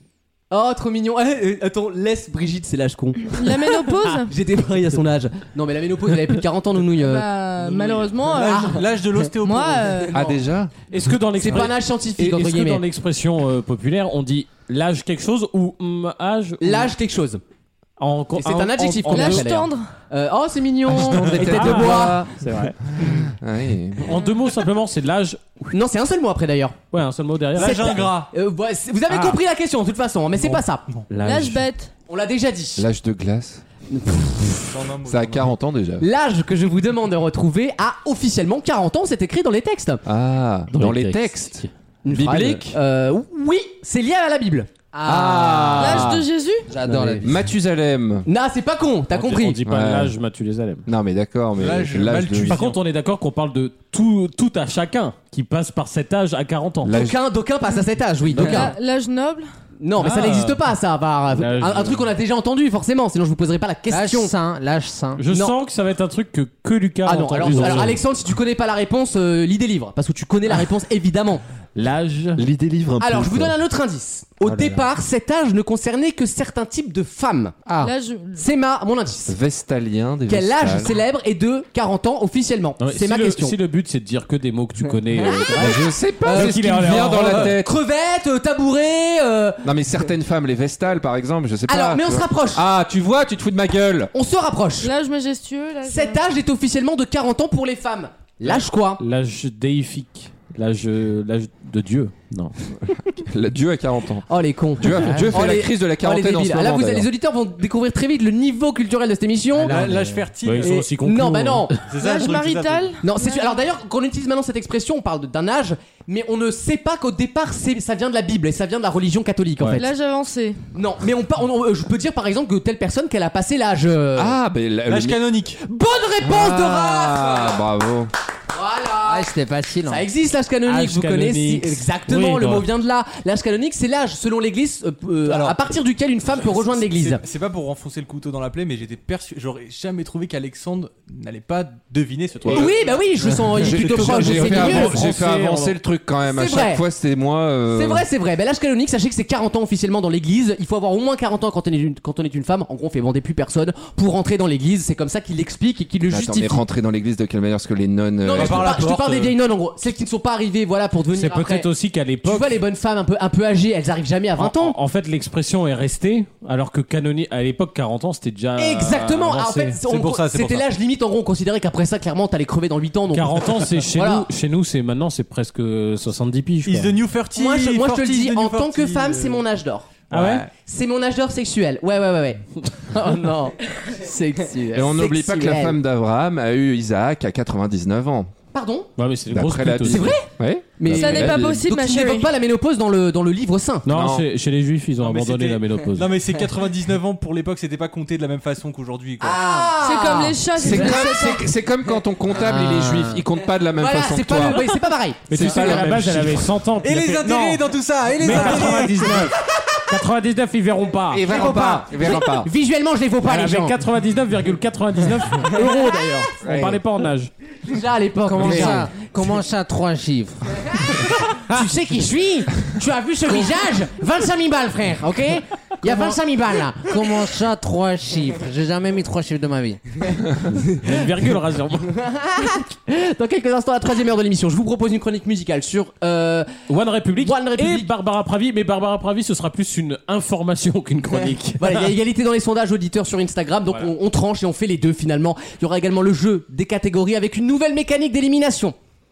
Oh, trop mignon. Eh, eh, attends, laisse Brigitte, c'est l'âge con. La ménopause J'étais pareil à son âge. Non, mais la ménopause, elle avait plus de 40 ans, Nounouille. euh. Bah, malheureusement, euh, Ah. L'âge- L'âge de l'ostéoporose. moi, euh, Ah déjà Est-ce que dans c'est pas l'expression. un âge scientifique, entre Ah Est-ce que dans guillemets. l'expression euh, populaire, on dit l'âge quelque chose ou hum, âge ou- L'âge, quelque chose. en- Et c'est en- un adjectif en- qu'on en- a. l'âge ça, d'ailleurs. tendre. Euh, oh, c'est mignon. Et tête de bois. Ah. Ah Oui. En deux mots simplement, c'est de l'âge. Non, c'est un seul mot après, d'ailleurs. Ouais, un seul mot derrière. L'âge c'est- ingrat. Euh, ouais, c'est- vous avez compris la question, de toute façon, hein, mais c'est pas ça. Ah. L'âge bête. On l'a déjà dit. L'âge de glace. Ça a 40 ans déjà. L'âge que je vous demande de retrouver a officiellement 40 ans, c'est écrit dans les textes. Ah, dans, les textes. Une phrase, Biblique euh, Oui, c'est lié à la Bible. Ah. Ah. L'âge de Jésus J'adore la Bible. Mathusalem. Non, c'est pas con, t'as On dit- On compris. dit pas Ouais. l'âge, Mathieu les Alem. Non mais d'accord, mais L'âge- l'âge de... Malthus. Par contre, on est d'accord qu'on parle de tout, tout à chacun qui passe par cet âge à 40 ans. l'âge- D'aucuns, d'aucuns passent à cet âge, oui, d'aucuns. La- L'âge noble Non, mais ça Ah. n'existe pas, ça. par- L'âge- un, un truc qu'on a déjà entendu, forcément, sinon je vous poserai pas la L'âge question. sain, l'âge sain. Je Non. sens que ça va être un truc que, que Lucas Ah a non, entendu. alors, dans alors, le- Alexandre, si tu connais pas la réponse, euh, lis des livres, parce que tu connais la réponse évidemment. Ah, L'âge. L'idée livre Ah. un peu. Ah Alors, je vous donne un autre indice. Au départ, cet âge ne concernait que certains types de femmes. Ah. L'âge. C'est ma, mon indice. Vestalien des Quel âge Vestales. célèbre est de 40 ans officiellement Non, mais C'est si ma le- question. Si le but c'est de dire que des mots que tu connais. euh, Bah, Je sais pas, Euh, c'est ce qu'il qui est en- me vient en- dans la tête. Crevettes, euh, tabourets. euh, Non mais certaines femmes, les Vestales par exemple, je sais pas. Alors, mais on tu se vois. rapproche. Ah, tu vois, tu te fous de ma gueule. On se rapproche. L'âge majestueux. l'âge- Cet âge est officiellement de 40 ans pour les femmes. L'âge quoi L'âge déifique. L'âge l'âge de Dieu. Non. Dieu à 40 ans. Oh les cons. Dieu, a- Dieu fait Oh, la les- crise de la oh, les quarantaine en ce débiles. Ah, moment. Là, vous allez- d'ailleurs. Ah, les auditeurs vont découvrir très vite le niveau culturel de cette émission. Là, là, je fertile. Bah, ils sont Et- aussi conclus, Non, bah hein. non. euh, C'est ça, L'âge je trouve que c'est ça, marital Non, c'est alors d'ailleurs qu'on utilise maintenant cette expression, on parle de- d'un âge, mais on ne sait pas qu'au départ c'est ça vient de la Bible et ça vient de la religion catholique en fait. L'âge avancé. Non, mais on, par- on- on- je peux dire par exemple que telle personne qu'elle a passé l'âge. euh, Ah, ben la- L'âge le- canonique. Bonne réponse de Raph. Ah, bravo. Voilà. Ouais, Ah, c'était facile. hein. Ça existe l'âge canonique, Âge vous connaissez canonique. exactement, Oui, le bah. mot vient de là. L'âge canonique, c'est l'âge selon l'église euh, euh, Alors- à partir duquel une femme peut rejoindre C'est- l'église. C'est c'est pas pour enfoncer le couteau dans la plaie, mais j'étais persuadé. J'aurais jamais trouvé qu'Alexandre n'allait pas deviner ce truc. Oui, bah oui, je le sens, il est J'ai plutôt proche, j'ai c'est fait, mieux. avan- j'ai Français, fait avancer on- le truc quand même. À C'est chaque vrai. fois, c'était moi. euh, C'est vrai, c'est vrai. Ben, l'âge canonique, sachez que c'est 40 ans officiellement dans l'église. Il faut avoir au moins 40 ans quand on est une, quand on est une femme. En gros, on fait bander plus personne pour rentrer dans l'église. C'est comme ça qu'il l'explique et qu'il le Attends, justifie. mais rentrer dans l'église de quelle manière Parce que les nonnes. euh, non, mais je te, par la parle, je te porte, parle des euh. vieilles nonnes en gros. Celles qui ne sont pas arrivées, voilà, pour devenir. C'est après. peut-être aussi qu'à Tu l'époque. vois, les bonnes femmes un peu, un peu âgées, elles arrivent jamais à 20 en- ans. En, fait, l'expression est restée, alors que canonique à l'époque, 40 ans, c'était déjà. euh, Exactement. Ah, en avancé. fait, on- pour ça, c'est pour c'était ça. l'âge limite. En gros, on considérait qu'après ça, clairement, t'allais crever dans 8 ans. Donc... 40 ans, c'est chez Voilà. nous. Chez nous, c'est maintenant, c'est presque 70 piges. quoi. Is the new 30. Moi, je, moi, je te le 40 is dis, the en new tant que 40, femme, euh. c'est mon âge d'or. Ah ouais C'est mon âge d'or sexuel. Ouais, ouais, ouais, ouais. oh non. Sexuel. Et on n'oublie pas que la Sexuel. femme d'Abraham a eu Isaac à 99 ans. Pardon Ouais, mais c'est une grosse D'après la pute Bible. aussi. C'est vrai Ouais. Mais- Ça D'après n'est la pas Bible. possible, Donc ma tu n'évoques chérie. pas la ménopause dans le, dans le livre saint. Non, Non. Chez, chez les juifs, ils ont Non, mais abandonné c'était- la ménopause. Non mais c'est 99 ans pour l'époque, c'était pas compté de la même façon qu'aujourd'hui. quoi. Ah C'est comme les chats, C'est c'est comme, comme c'est- c'est comme quand ton comptable il est juif, il compte pas de la même Voilà, façon c'est que toi. pas, le- ouais, c'est pas pareil. mais tu c'est sais, pas à le la même base, elle avait chiffre. 100 ans. puis Et elle a les fait- intérêts Non, dans tout ça, et les Mais intérêts. 99 99, ils verront pas. Ils verront pas. Ils verront pas. Visuellement, je les vaux pas, Elle les avait gens. 99,99 euros d'ailleurs. On parlait pas en âge. Déjà à l'époque. Comment les gens. ça Comment ça, trois chiffres Tu sais qui je suis Tu as vu ce visage 25 000 balles, frère, ok Il y a 25 000 balles là. Comment ça, trois chiffres J'ai jamais mis trois chiffres de ma vie. Une virgule rasure. Dans quelques instants, la troisième heure de l'émission, je vous propose une chronique musicale sur. euh, One Republic, One Republic. et Barbara Pravi. Mais Barbara Pravi, ce sera plus une information qu'une chronique. Voilà, il y a égalité dans les sondages auditeurs sur Instagram, donc on, on tranche et on fait les deux finalement. Il y aura également le jeu des catégories avec une nouvelle mécanique d'élimination.